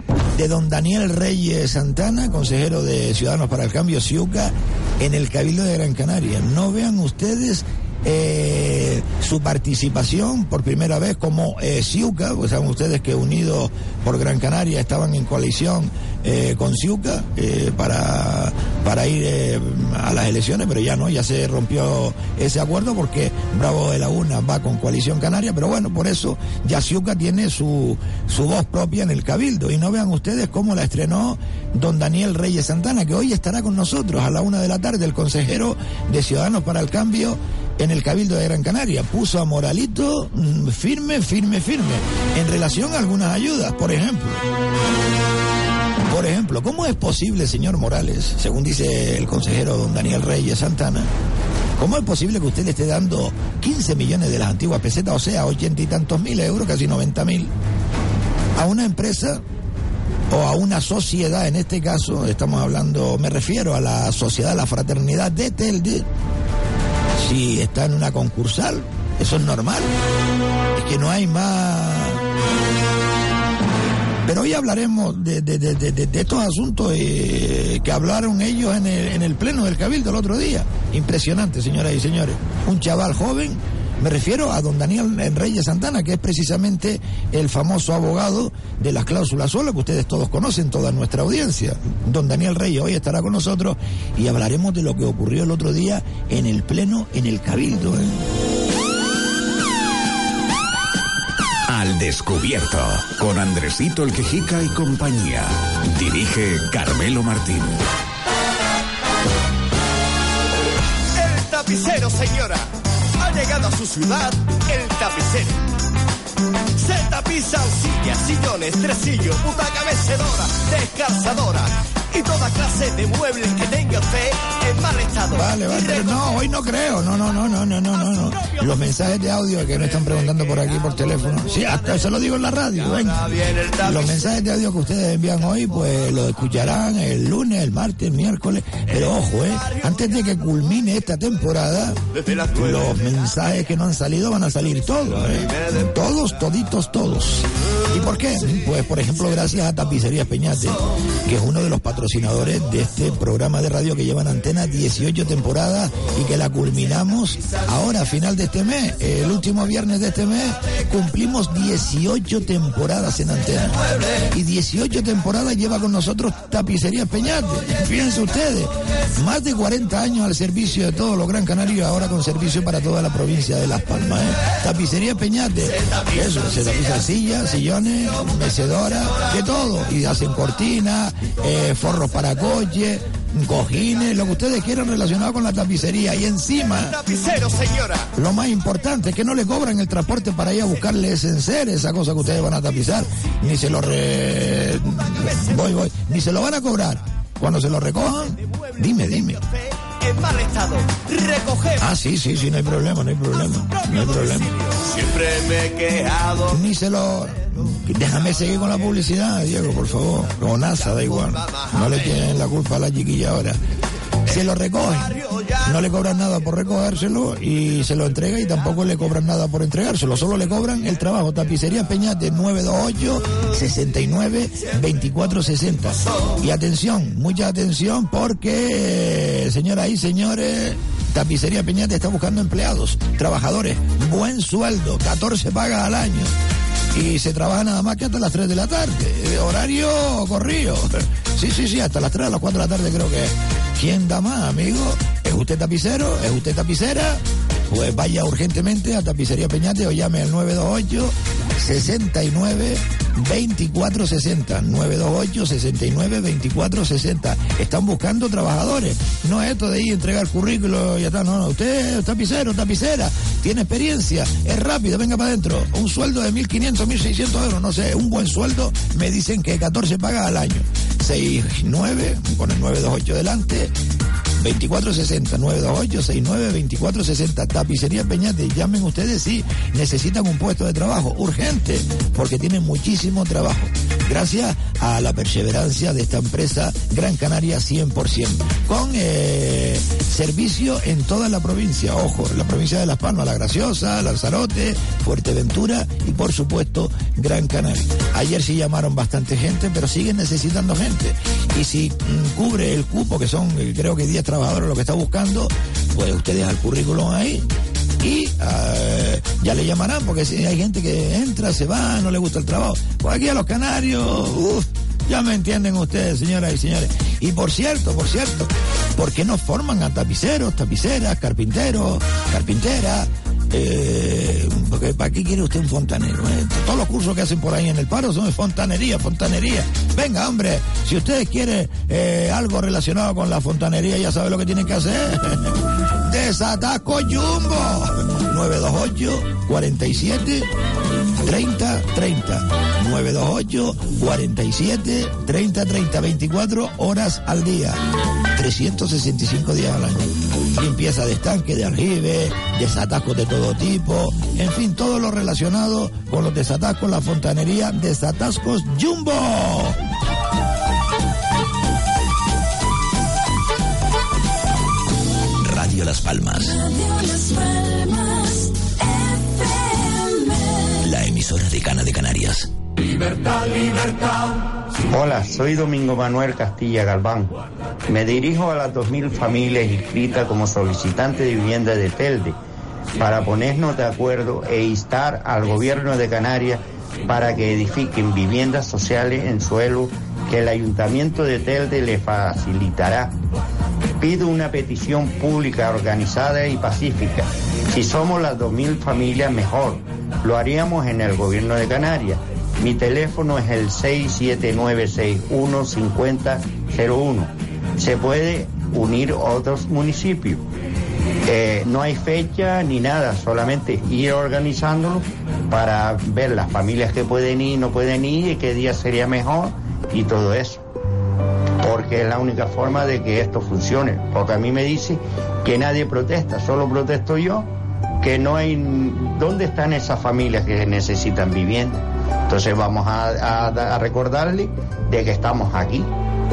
de don Daniel Reyes Santana, consejero de Ciudadanos para el Cambio, Ciuca, en el Cabildo de Gran Canaria. No vean ustedes eh, su participación por primera vez como eh, Ciuca, pues saben ustedes que Unidos por Gran Canaria estaban en coalición eh, con Ciuca eh, para, para ir a las elecciones, pero ya no, ya se rompió ese acuerdo porque Bravo de la Una va con coalición canaria, pero bueno, por eso ya Ciuca tiene su, su voz propia en el Cabildo. Y no vean ustedes cómo la estrenó don Daniel Reyes Santana, que hoy estará con nosotros a la una de la tarde, el consejero de Ciudadanos para el Cambio en el Cabildo de Gran Canaria. Puso a Moralito mm, firme, firme, firme, en relación a algunas ayudas, por ejemplo. Por ejemplo, ¿cómo es posible, señor Morales, según dice el consejero don Daniel Reyes Santana, cómo es posible que usted le esté dando 15 millones de las antiguas pesetas, o sea, ochenta y tantos mil euros, casi 90 mil, a una empresa o a una sociedad, en este caso estamos hablando, me refiero a la sociedad, la fraternidad de Telde, si está en una concursal, eso es normal, es que no hay más... Pero hoy hablaremos de, de- de- de- estos asuntos eh, que hablaron ellos en el, en el pleno del Cabildo el otro día. Impresionante, señoras y señores. Un chaval joven, me refiero a don Daniel Reyes Santana, que es precisamente el famoso abogado de las cláusulas solas que ustedes todos conocen, toda nuestra audiencia. Don Daniel Reyes hoy estará con nosotros y hablaremos de lo que ocurrió el otro día en el pleno, en el Cabildo. ¿eh? Al descubierto, con Andresito el Quejica y compañía. Dirige Carmelo Martín. El tapicero, señora. A su ciudad el tapicero. Se tapizan sillas, sillones, tresillos, butaca mecedora, descansadora y toda clase de muebles que tenga usted en mal estado. Vale, vale. No, hoy no creo. No, no, no, no, no, no, no. no. Los mensajes de audio que nos están preguntando por aquí por teléfono. Sí, hasta eso lo digo en la radio. Venga. Los mensajes de audio que ustedes envían hoy, pues los escucharán el lunes, el martes, el miércoles. Pero ojo, eh, antes de que culmine esta temporada, los mensajes que no han salido van a salir todos. Eh. Todos, toditos, todos. ¿Y por qué? Pues por ejemplo, gracias a Tapicerías Peñate, que es uno de los patrocinadores de este programa de radio que lleva en antena 18 temporadas y que la culminamos ahora, final de este mes, el último viernes de este mes, cumplimos 18 temporadas en antena. Y 18 temporadas lleva con nosotros Tapicería Peñate. Fíjense ustedes, más de 40 años al servicio de todos los Gran Canarios, ahora con servicio para toda la provincia de Las Palmas. ¿eh? Tapicería Peñate, eso, se tapizan sillas, sillones, mecedoras, de todo. Y hacen cortinas, eh, forros para coches cojines, lo que ustedes quieran relacionado con la tapicería. Y encima, Tapicero, señora. lo más importante es que no le cobran el transporte para ir a buscarle encer esa cosa que ustedes van a tapizar, ni se lo re... voy, voy, ni se lo van a cobrar. Cuando se lo recojan, dime, dime. En mal estado. Recogemos. Ah, sí, sí, sí, no hay problema, no hay problema, no hay problema. Siempre me he quejado. Ni se lo... Déjame seguir con la publicidad, Diego, por favor. Como NASA, da igual. No le tienen la culpa a la chiquilla ahora. Se lo recogen. No le cobran nada por recogérselo y se lo entrega y tampoco le cobran nada por entregárselo. Solo le cobran el trabajo. Tapicería Peñate 928 69 24 60. Y atención, mucha atención porque, eh, señoras y señores, Tapicería Peñate está buscando empleados, trabajadores, buen sueldo, 14 pagas al año. Y se trabaja nada más que hasta las 3 de la tarde. eh, Horario corrido. Sí, sí, sí, hasta las 3 a las 4 de la tarde creo que es. ¿Quién da más, amigo? ¿Es usted tapicero? ¿Es usted tapicera? Pues vaya urgentemente a Tapicería Peñate o llame al 928 69 24 60 928 69 24 60 están buscando trabajadores. No es esto de ir a entregar currículo y está no, no usted es tapicero tapicera. Tiene experiencia. Es rápido venga para adentro. Un sueldo de 1500 1600 euros. No sé un buen sueldo me dicen que 14 paga al año 69 con el 928 delante 2460 928 69 2460 Tapicería Peñate, llamen ustedes si necesitan un puesto de trabajo urgente, porque tienen muchísimo trabajo. Gracias a la perseverancia de esta empresa Gran Canaria 100%, con eh, servicio en toda la provincia, ojo, la provincia de Las Palmas, La Graciosa, Lanzarote, Fuerteventura y por supuesto Gran Canaria. Ayer sí llamaron bastante gente, pero siguen necesitando gente. Y si mm, cubre el cupo, que son eh, creo que 10 trabajadores lo que está buscando, pues ustedes al currículum ahí y eh, ya le llamarán porque si hay gente que entra, se va, no le gusta el trabajo. Pues aquí a los canarios, uf, ya me entienden ustedes, señoras y señores. Y por cierto, por cierto, ¿por qué no forman a tapiceros, tapiceras, carpinteros, carpinteras? Eh, porque ¿para qué quiere usted un fontanero? eh? Todos los cursos que hacen por ahí en el paro son de fontanería, fontanería. Venga, hombre, si ustedes quieren eh, algo relacionado con la fontanería, ya sabe lo que tienen que hacer. Desatasco Jumbo 928 47 30 30 928 47 30 30 24 horas al día 365 días al año limpieza de estanque, de aljibe, desatascos de todo tipo, en fin, todo lo relacionado con los desatascos, la fontanería, desatascos Jumbo. Radio Las Palmas. La emisora de Cana de Canarias. Libertad, libertad. Hola, soy Domingo Manuel Castilla Galván. Me dirijo a las 2.000 familias inscritas como solicitante de vivienda de Telde para ponernos de acuerdo e instar al gobierno de Canarias para que edifiquen viviendas sociales en suelo que el ayuntamiento de Telde le facilitará. Pido una petición pública organizada y pacífica. Si somos las 2.000 familias, mejor. Lo haríamos en el gobierno de Canarias. Mi teléfono es el 679615001. Se puede unir otros municipios. Eh, no hay fecha ni nada, solamente ir organizándolo para ver las familias que pueden ir, no pueden ir, y qué día sería mejor y todo eso. Porque es la única forma de que esto funcione. Porque a mí me dice que nadie protesta, solo protesto yo, que no hay... ¿Dónde están esas familias que necesitan vivienda? Entonces vamos a, recordarle de que estamos aquí.